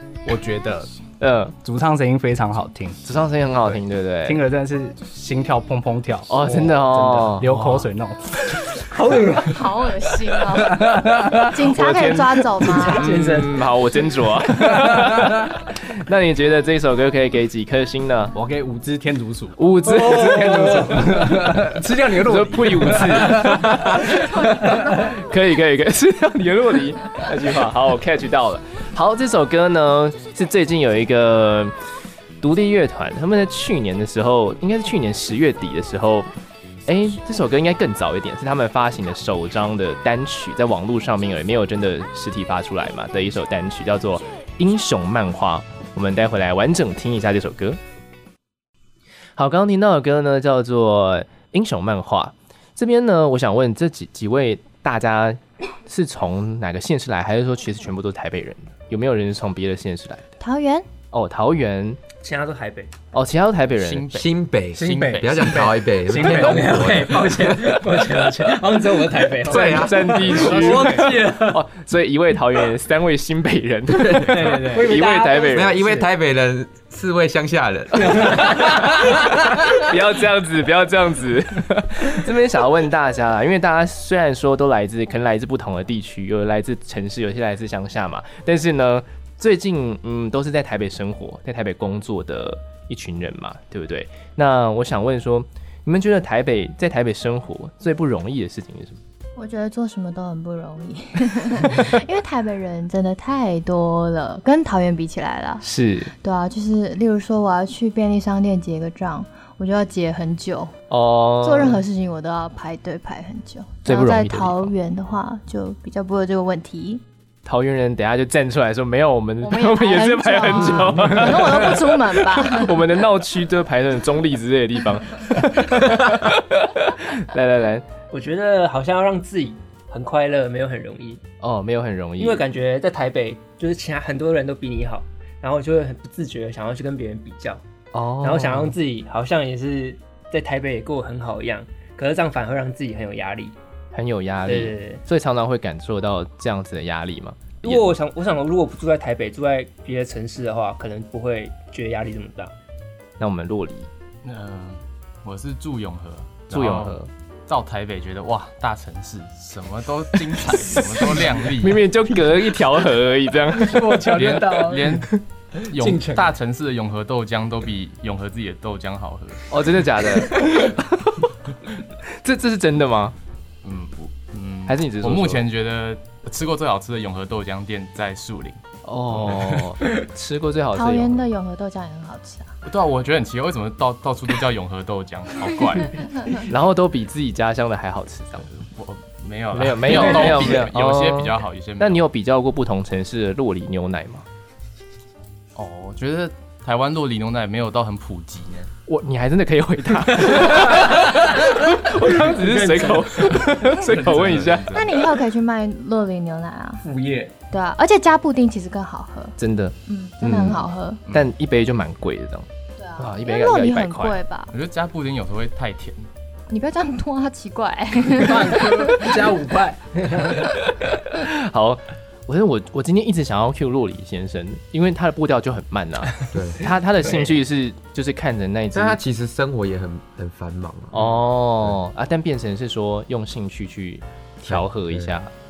我觉得嗯，主唱声音非常好听，主唱声音很好听，对不听对？了真的是心跳砰砰跳哎哦，真的哦，流口水那种。 好恶心 哦！警察可以抓走吗？先生嗯，好，我 斟酌。 那你觉得这首歌可以给几颗星呢？我给五只天竺鼠，五只，五只天竺鼠， 吃掉你哦你的肉说，呸五次， 可以可以可 以，是让你的洛梨那句话，好，我 catch 到了。好，这首歌呢是最近有一个独立乐团，他们在去年的时候，应该是去年十月底的时候哎，这首歌应该更早一点，是他们发行的首张的单曲，在网络上面而已没有真的实体发出来嘛的一首单曲，叫做《英雄漫画》。我们待会来完整听一下这首歌。好，刚刚听到的歌呢，叫做《英雄漫画》。这边呢，我想问这几几位大家是从哪个县市来，还是说其实全部都是台北人？有没有人是从别的县市来的？ 桃园哦，桃园其他都台北，哦，其他都台北人。新北新北，新北不要讲台 北，新北天龙国对，的抱歉，抱歉，抱歉，好像只有我在台北，对啊，占地区我忘记了， 哦，所以一位桃园人，三位新北人，对对 对，我以一位为大家台都北没有人。一位台北人，四位乡下人。 不要这样子，不要这样子。 这边想要问大家啦，因为大家虽然说都来自，可能来自不同的地区，有来自城市，有些来自乡下嘛，但是呢，最近嗯都是在台北生活，在台北工作的一群人嘛，对不对？那我想问说，你们觉得台北在台北生活最不容易的事情是什么？我觉得做什么都很不容 易，因为台北人真的太多了，跟桃园比起来啦。是对啊，就是例如说我要去便利商店结个账，我就要结很久，哦，做任何事情我都要排队排很久。最不然后容在易的地方桃园的话，就比较不会有这个问题。桃园人，等一下就站出来说没有， 我们我们也也是排排很很久久啊。 可能我都不出 门吧。我们的闹区都排成中立之类的地方。 来来来，我觉得好像要让自己很快乐，没有很容易，哦，没有很容易，因为感觉在台北，就是其他很多人都比你好，然后就会很不自觉地想要去跟别人比较，哦，然后想让自己好像也是在台北也过得很好一样，可是这样反而会让自己很有压力。很有压对对力，对。所以常常会感受到这样子的压力嘛。如果我想，我想如果不住在台北，住在别的城市的话，可能不会觉得压力这么大。那我们洛梨嗯，我是住永和，住永和，，哦到台北觉得哇，大城市什么都精彩， 什么都亮丽， 明明就隔一条河而已，这样 过桥就连到了。连永进城大城市的永和豆浆都比永和自己的豆浆好喝。哦，真的假的？ 这这是真的吗？嗯，我嗯，还是你只是我说说目前觉得吃过最好吃的永和豆浆店在树林。哦，吃过最好吃桃园的的永和豆浆也很好吃啊，对啊，我觉得很奇怪，为什么到到处都叫永和豆浆，好怪。有，然后都比自己家乡的还好吃，这样。我没有啦，没有没有都没有比没有有些哦比较好，有些没有。那你有比较过不同城市的洛梨牛奶吗？哦，我觉得台湾洛梨牛奶没有到很普及呢。我你还真的可以回答， 我刚刚只是随口 随口问一下，那你以后可以去卖洛林牛奶啊。嗯副业对啊，而且加布丁其实更好喝，真的，嗯，真的很好喝。但一杯就蛮贵的这样。对哇啊，一因杯感为觉洛要梨100很块贵吧？我觉得加布丁有时候会太甜。你不要这样拖啊，奇怪、 加五块，好，我觉得我我今天一直想要 Q 洛里先生，因为他的步调就很慢 呐、对，他他的兴趣是就是看着那一只但他其实生活也很很繁忙啊。哦啊，但变成是说用兴趣去调和一下，